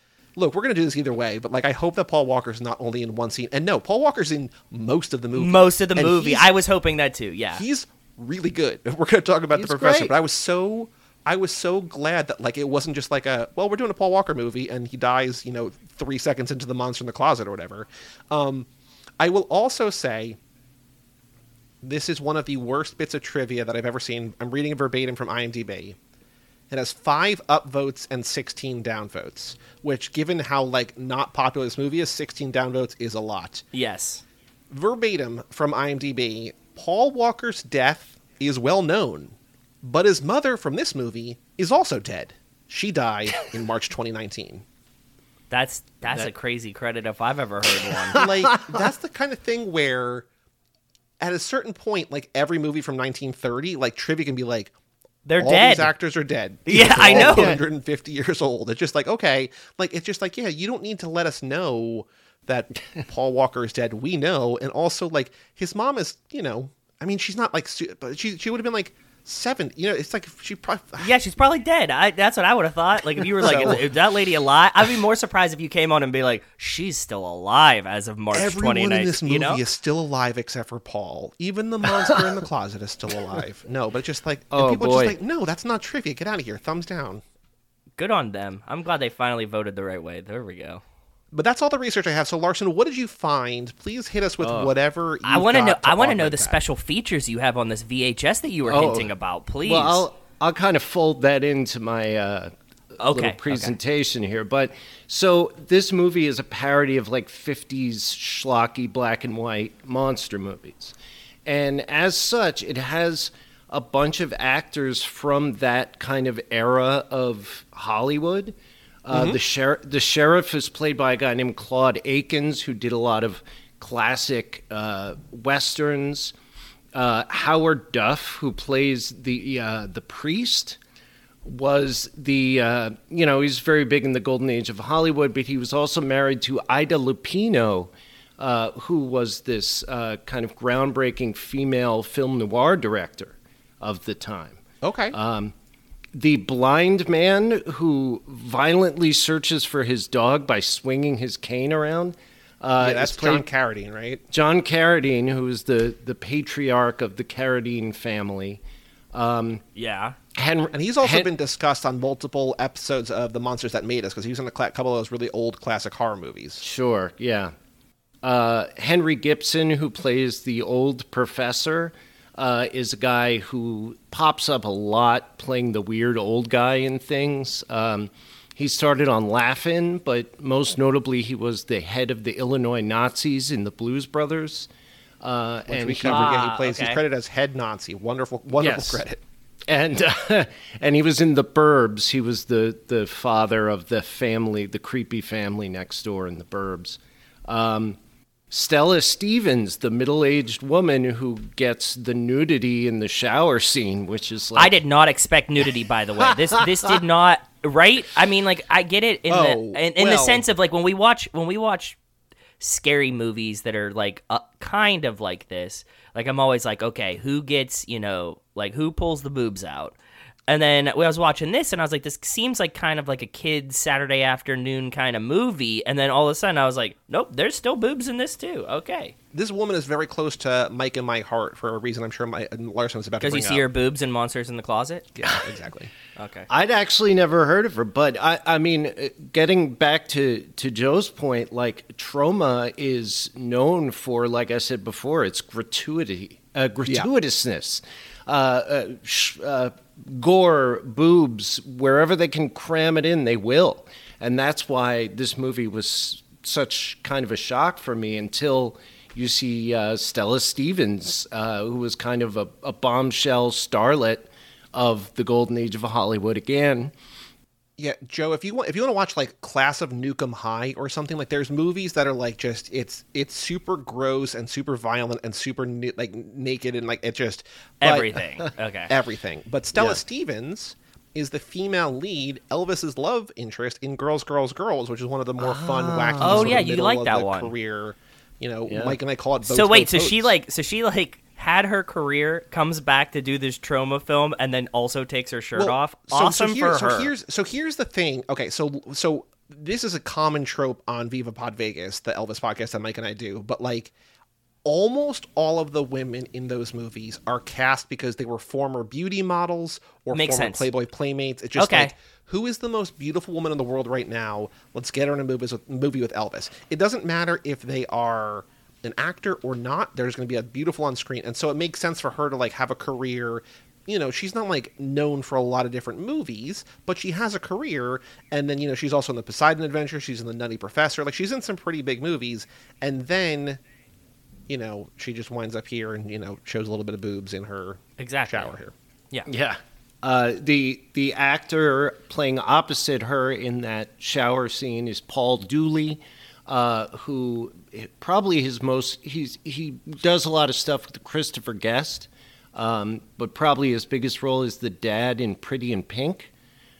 look, we're gonna do this either way, but like I hope that Paul Walker's not only in one scene. And no, Paul Walker's in most of the movie. Most of the And movie. I was hoping that too. Yeah. he's really good. We're gonna talk about He's the professor, great. but I was so I was so glad that like it wasn't just like a well, we're doing a Paul Walker movie and he dies, you know, three seconds into the monster in the closet or whatever. Um, I will also say this is one of the worst bits of trivia that I've ever seen. I'm reading verbatim from IMDb. It has five upvotes and 16 downvotes, which, given how like not popular this movie is, 16 downvotes is a lot Yes. verbatim from IMDb, Paul Walker's death is well known, but his mother from this movie is also dead. She died in March 2019. That's that's That- a crazy credit if I've ever heard one. like that's the kind of thing where at a certain point like every movie from 1930 like trivia can be like They're all dead. these actors are dead Yeah, They're I all know. 150 years old it's just like okay like it's just like yeah you don't need to let us know that paul walker is dead we know and also like his mom is you know i mean she's not like but she she would have been like seven you know it's like she probably yeah, she's probably dead. I, that's what I would have thought. Like if you were like, So- is, is that lady alive? I'd be more surprised if you came on and be like, she's still alive as of March Everyone 29th. in this movie you know? is still alive except for Paul. Even the monster in the closet is still alive. No, but just like Oh, people boy. just like, no, that's not trivia. Get out of here. Thumbs down. Good on them. I'm glad they finally voted the right way. There we go. But that's all the research I have. So Larson, what did you find? Please hit us with whatever. I want to know. I want to know the that. special features you have on this VHS that you were Oh. hinting about. Please. Well, I'll I'll kind of fold that into my uh, Okay, little okay. presentation here. But so this movie is a parody of like '50s schlocky black and white monster movies, and as such, it has a bunch of actors from that kind of era of Hollywood. Uh, The sheriff, the sheriff is played by a guy named Claude Akins, who did a lot of classic uh, westerns uh, Howard Duff, who plays the uh, the priest, was the uh, you know he's very big in the golden age of Hollywood, but he was also married to Ida Lupino, uh, who was this uh, kind of groundbreaking female film noir director of the time. Okay. Um, the blind man who violently searches for his dog by swinging his cane around. Uh, yeah, that's played- John Carradine, right? John Carradine, who is the, the patriarch of the Carradine family. Um, yeah. Henry, And he's also Hen- been discussed on multiple episodes of The Monsters That Made Us because he was in a cla- couple of those really old classic horror movies. Sure, yeah. Uh, Henry Gibson, who plays the old professor, uh, is a guy who pops up a lot playing the weird old guy in things. Um, he started on Laugh-In, but most notably, he was the head of the Illinois Nazis in the Blues Brothers. Uh, Which and we he- covered. yeah, Ah, he plays. okay. He's credited as head Nazi. Wonderful, wonderful Yes. credit. and uh, and he was in the Burbs. He was the the father of the family, the creepy family next door in the Burbs. Um, Stella Stevens, the middle-aged woman who gets the nudity in the shower scene, which is like I did not expect nudity. By the way, this this did not right. I mean, like I get it in Oh, the in, in the sense of like when we watch when we watch scary movies that are like uh, kind of like this. Like I'm always like, okay, who gets you know like who pulls the boobs out? And then I was watching this, and I was like, "This seems like kind of like a kid's Saturday afternoon kind of movie." And then all of a sudden, I was like, "Nope, there's still boobs in this too." Okay, This woman is very close to Mike and my heart for a reason I'm sure my, Larson is about to because you see up. her boobs and monsters in the closet. Yeah, exactly. Okay, I'd actually never heard of her, but I, I mean, uh, getting back to, to Joe's point, like Troma is known for, like I said before, its gratuity, uh, gratuitousness, uh, uh, sh- uh, gore, boobs, wherever they can cram it in, they will, and that's why this movie was such kind of a shock for me until. You see uh, Stella Stevens, uh, who was kind of a, a bombshell starlet of the golden age of Hollywood again. Yeah, Joe, if you want if you want to watch like Class of Nuke 'Em High or something like there's movies that are like just it's it's super gross and super violent and super nu- like naked and like it just but- everything. Okay, everything. But Stella Yeah. Stevens is the female lead, Elvis's love interest in Girls, Girls, Girls, which is one of the more fun, ah. wacky. Oh, sort of yeah, you middle like that one. Career, you know, Yeah. Mike and I call it. Boats, so wait, Boats, so she like, so she like had her career, comes back to do this Troma film, and then also takes her shirt Well, off. so- awesome so here- for so here's so here's the thing. Okay, so so this is a common trope on Viva Pod Vegas, the Elvis podcast that Mike and I do, but like almost all of the women in those movies are cast because they were former beauty models or Makes former sense. Playboy playmates. It's just Okay. like who is the most beautiful woman in the world right now? Let's get her in a movie with, movie with Elvis. It doesn't matter if they are an actor or not. There's going to be a beautiful on screen, and so it makes sense for her to like have a career. You know, she's not like known for a lot of different movies, but she has a career. And then you know, she's also in the Poseidon Adventure. She's in the Nutty Professor. Like she's in some pretty big movies. And then, you know, she just winds up here and you know shows a little bit of boobs in her Exactly. shower here. Yeah. Yeah. Uh, the the actor playing opposite her in that shower scene is Paul Dooley, uh, who probably his most he's he does a lot of stuff with Christopher Guest, um, but probably his biggest role is the dad in Pretty in Pink.